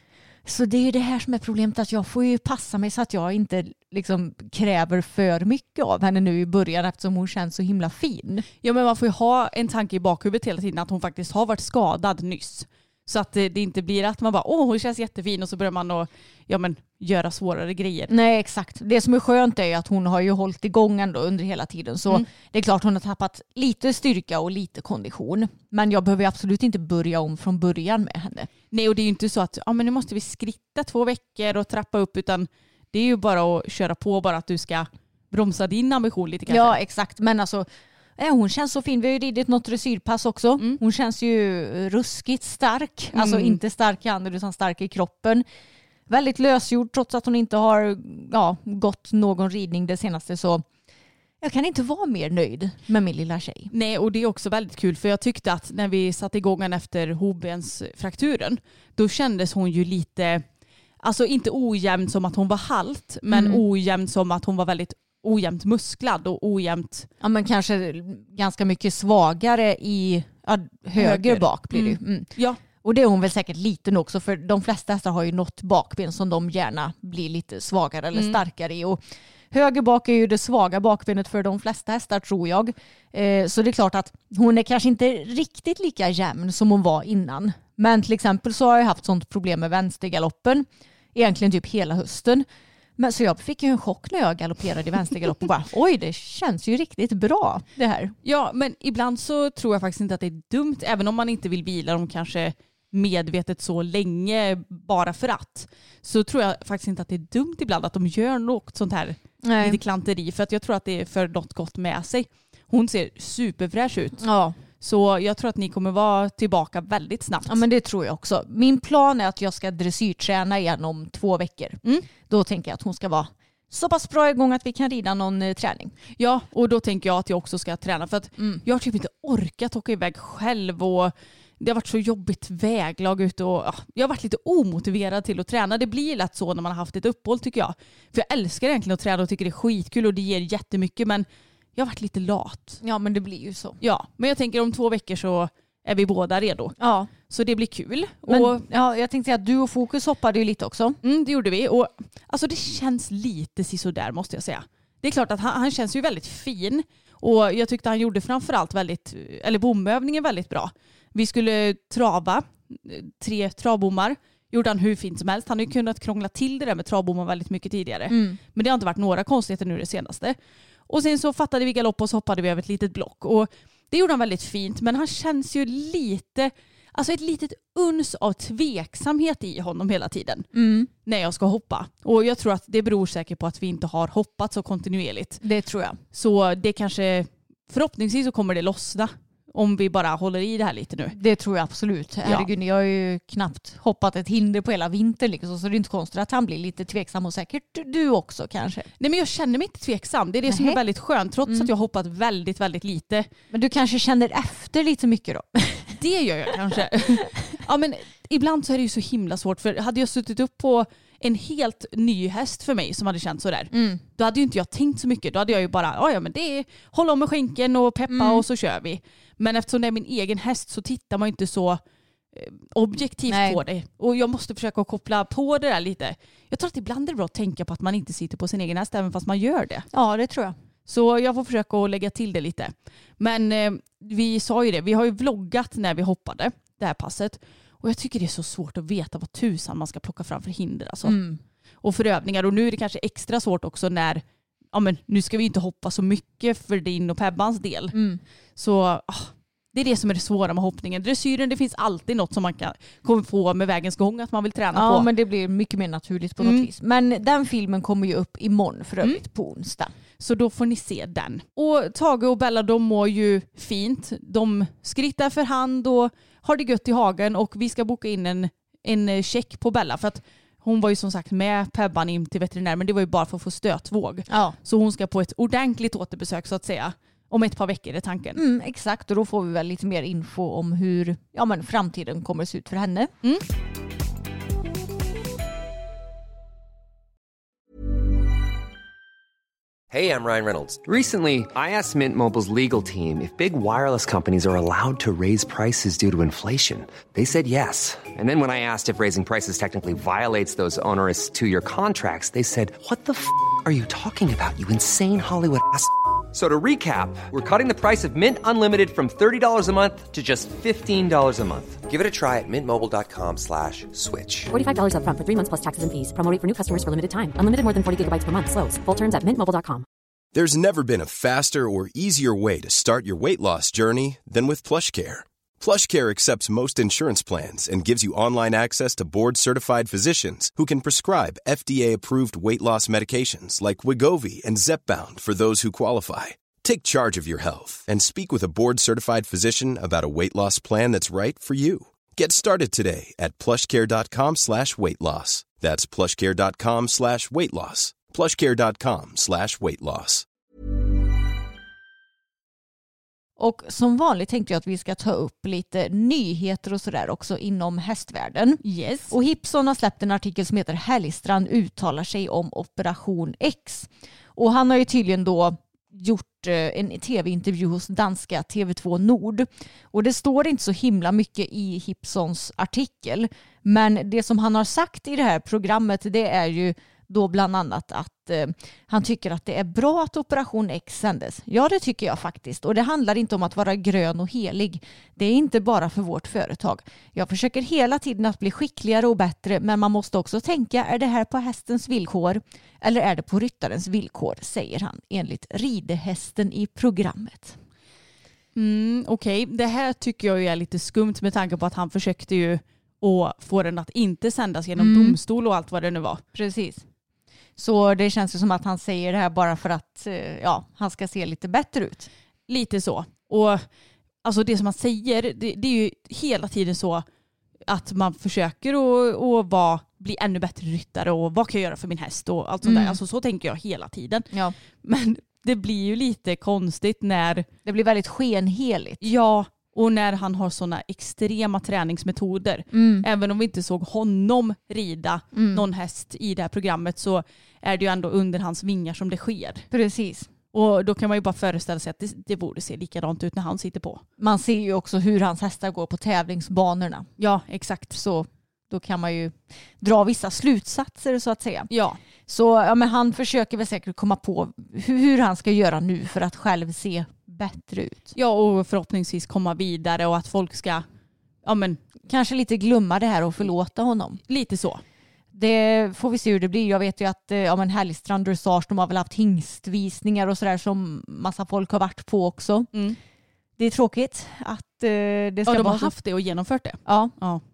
Så det är ju det här som är problemet, att jag får ju passa mig så att jag inte liksom kräver för mycket av henne nu i början eftersom hon känns så himla fin. Ja men man får ju ha en tanke i bakhuvudet hela tiden att hon faktiskt har varit skadad nyss. Så att det, inte blir att man bara åh hon känns jättefin och så börjar man att ja, men, göra svårare grejer. Nej exakt. Det som är skönt är ju att hon har ju hållit igång ändå under hela tiden. Så Mm. det är klart hon har tappat lite styrka och lite kondition. Men jag behöver absolut inte börja om från början med henne. Nej och det är ju inte så att ja, men nu måste vi skritta två veckor och trappa upp utan det är ju bara att köra på bara att du ska bromsa din ambition lite kanske. Ja exakt. Men alltså hon känns så fin. Vi har ju ridit något dressyrpass också. Mm. Hon känns ju ruskigt stark. Alltså Mm. inte stark i handen utan stark i kroppen. Väldigt lösgjord trots att hon inte har ja, gått någon ridning det senaste. Så jag kan inte vara mer nöjd med min lilla tjej. Nej, och det är också väldigt kul för jag tyckte att när vi satte igång henne efter hovbensfrakturen då kändes hon ju lite, alltså inte ojämn som att hon var halt, men Mm. ojämn som att hon var väldigt ojämnt musklad och ojämnt, Ja, men kanske ganska mycket svagare i ja, höger, Höger. bak blir det. Mm. Mm. ja, Och det är hon väl säkert liten också för de flesta hästar har ju något bakben som de gärna blir lite svagare eller Mm. starkare i. Och höger bak är ju det svaga bakbenet för de flesta hästar tror jag. Eh, så det är klart att hon är kanske inte riktigt lika jämn som hon var innan. Men till exempel så har jag haft sånt problem med vänstergaloppen egentligen typ hela hösten. Men så jag fick ju en chock när jag galopperade i vänstergalopp och bara oj det känns ju riktigt bra det här. ja, men ibland så tror jag faktiskt inte att det är dumt, även om man inte vill vila dem kanske medvetet så länge bara för att, så tror jag faktiskt inte att det är dumt ibland att de gör något sånt här lite klanteri för att jag tror att det är för något gott med sig. Hon ser superfräsch ut. Ja. Så jag tror att ni kommer vara tillbaka väldigt snabbt. Ja men det tror jag också. Min plan är att jag ska dressyrträna igen om två veckor. Mm. Då tänker jag att hon ska vara så pass bra igång att vi kan rida någon eh, träning. Ja, och då tänker jag att jag också ska träna för att Mm. jag har typ inte orkat åka iväg själv och det har varit så jobbigt väglag ute och ja, jag har varit lite omotiverad till att träna. Det blir lätt så när man har haft ett uppehåll tycker jag. För jag älskar egentligen att träna och tycker det är skitkul och det ger jättemycket men jag har varit lite lat. Ja men det blir ju så. Ja, men jag tänker om två veckor så är vi båda redo. Ja. Så det blir kul. Men, och, ja, jag tänkte säga att du och Fokus hoppade ju lite också. mm, det gjorde vi. Och, alltså det känns lite sisådär måste jag säga. Det är klart att han, han känns ju väldigt fin. Och jag tyckte han gjorde framförallt väldigt, eller bomövningen väldigt bra. Vi skulle trava, tre travbommar. Gjorde han hur fint som helst. Han har ju kunnat krångla till det där med travbommar väldigt mycket tidigare. Men det har inte varit några konstigheter nu det senaste. Och sen så fattade vi galopp och så hoppade vi över ett litet block. Och det gjorde han väldigt fint men han känns ju lite, alltså ett litet uns av tveksamhet i honom hela tiden. När jag ska hoppa. Och jag tror att det beror säkert på att vi inte har hoppat så kontinuerligt. Det tror jag. Så det kanske, förhoppningsvis så kommer det lossna. Om vi bara håller i det här lite nu. Det tror jag absolut. Herregud, jag har ju knappt hoppat ett hinder på hela vintern liksom, så det är inte konstigt att han blir lite tveksam och säkert du också kanske. Nej men jag känner mig inte tveksam. Det är det som är väldigt skönt trots att jag har hoppat väldigt, väldigt lite. Men du kanske känner efter lite mycket då? Det gör jag kanske. ja, men ibland så är det ju så himla svårt för hade jag suttit upp på en helt ny häst för mig som hade känts sådär. Då hade ju inte jag tänkt så mycket. Då hade jag ju bara, "Ja, men det är hålla om med skänken och peppa och så kör vi. Men eftersom det är min egen häst så tittar man ju inte så eh, objektivt Nej. på det. Och jag måste försöka koppla på det där lite. Jag tror att ibland är det bra att tänka på att man inte sitter på sin egen häst även fast man gör det. Ja, det tror jag. Så jag får försöka att lägga till det lite. Men eh, vi sa ju det, vi har ju vloggat när vi hoppade det här passet. Och jag tycker det är så svårt att veta vad tusan man ska plocka fram för hinder. Alltså. Och för övningar. Och nu är det kanske extra svårt också när, ja men nu ska vi inte hoppa så mycket för din och Pebbans del. Så ah, det är det som är det svåra med hoppningen. Dressyren, det finns alltid något som man kan komma på med vägens gång att man vill träna Ja, på. men det blir mycket mer naturligt på Mm. något vis. Men den filmen kommer ju upp imorgon för övrigt på onsdag. Så då får ni se den. Och Tage och Bella de mår ju fint. De skrittar för hand och har det gött i hagen och vi ska boka in en, en check på Bella för att hon var ju som sagt med Pebban in till veterinär men det var ju bara för att få stötvåg. Ja. Så hon ska på ett ordentligt återbesök så att säga. Om ett par veckor är tanken. Mm, exakt, och då får vi väl lite mer info om hur ja, men framtiden kommer att se ut för henne. Hey, I'm Ryan Reynolds. Recently, I asked Mint Mobile's legal team if big wireless companies are allowed to raise prices due to inflation. They said yes. And then when I asked if raising prices technically violates those onerous two year contracts, they said, What the f are you talking about, you insane Hollywood ass? F- So to recap, we're cutting the price of Mint Unlimited from $30 a month to just $15 a month. Give it a try at mintmobile.com slash switch. $45 upfront for three months plus taxes and fees. Promo rate for new customers for limited time. Unlimited more than 40 gigabytes per month. Slows. Full terms at mintmobile.com. There's never been a faster or easier way to start your weight loss journey than with PlushCare. PlushCare accepts most insurance plans and gives you online access to board-certified physicians who can prescribe FDA-approved weight loss medications like Wigovi and Zepbound for those who qualify. Take charge of your health and speak with a board-certified physician about a weight loss plan that's right for you. Get started today at plushcare.com slash weight loss. That's plushcare.com slash weight loss. plushcare.com slash weight loss. Och som vanligt tänkte jag att vi ska ta upp lite nyheter och sådär också inom hästvärlden. Yes. Och Hipson har släppt en artikel som heter Hellstrand uttalar sig om Operation X. Och han har ju tydligen då gjort eh, en tv-intervju hos danska TV2 Nord. Och det står inte så himla mycket i Hipsons artikel. Men det som han har sagt i det här programmet det är ju då bland annat att eh, han tycker att det är bra att Operation X sändes. Ja, det tycker jag faktiskt. Och det handlar inte om att vara grön och helig. Det är inte bara för vårt företag. Jag försöker hela tiden att bli skickligare och bättre, men man måste också tänka, är det här på hästens villkor eller är det på ryttarens villkor, säger han enligt ridhästen i programmet. Mm, Okej, det här tycker jag är lite skumt med tanke på att han försökte ju att få den att inte sändas genom Mm. domstol och allt vad det nu var. Precis. Så det känns ju som att han säger det här bara för att eh, ja, han ska se lite bättre ut. Lite så. Och alltså det som man säger, det, det är ju hela tiden så att man försöker att, att vara, bli ännu bättre ryttare och vad kan jag göra för min häst och allt sånt Mm. där. Alltså så tänker jag hela tiden. Ja. Men det blir ju lite konstigt när, Det blir väldigt skenheligt. ja, Och när han har sådana extrema träningsmetoder. Mm. Även om vi inte såg honom rida någon häst i det här programmet så är det ju ändå under hans vingar som det sker. Precis. Och då kan man ju bara föreställa sig att det, det borde se likadant ut när han sitter på. Man ser ju också hur hans hästar går på tävlingsbanorna. Ja, exakt. Så då kan man ju dra vissa slutsatser så att säga. Ja, Så ja, men han försöker väl säkert komma på hur, hur han ska göra nu för att själv se bättre ut. ja och förhoppningsvis komma vidare och att folk ska, ja men Kanske lite glömma det här och förlåta honom. lite så. Det får vi se hur det blir. Jag vet ju att eh, ja, men Härligstrand Dressage, de har väl haft hingstvisningar och sådär som massa folk har varit på också. Mm. Det är tråkigt att eh, det ska Ja, de vara har haft det och genomfört det. Ja, Ja.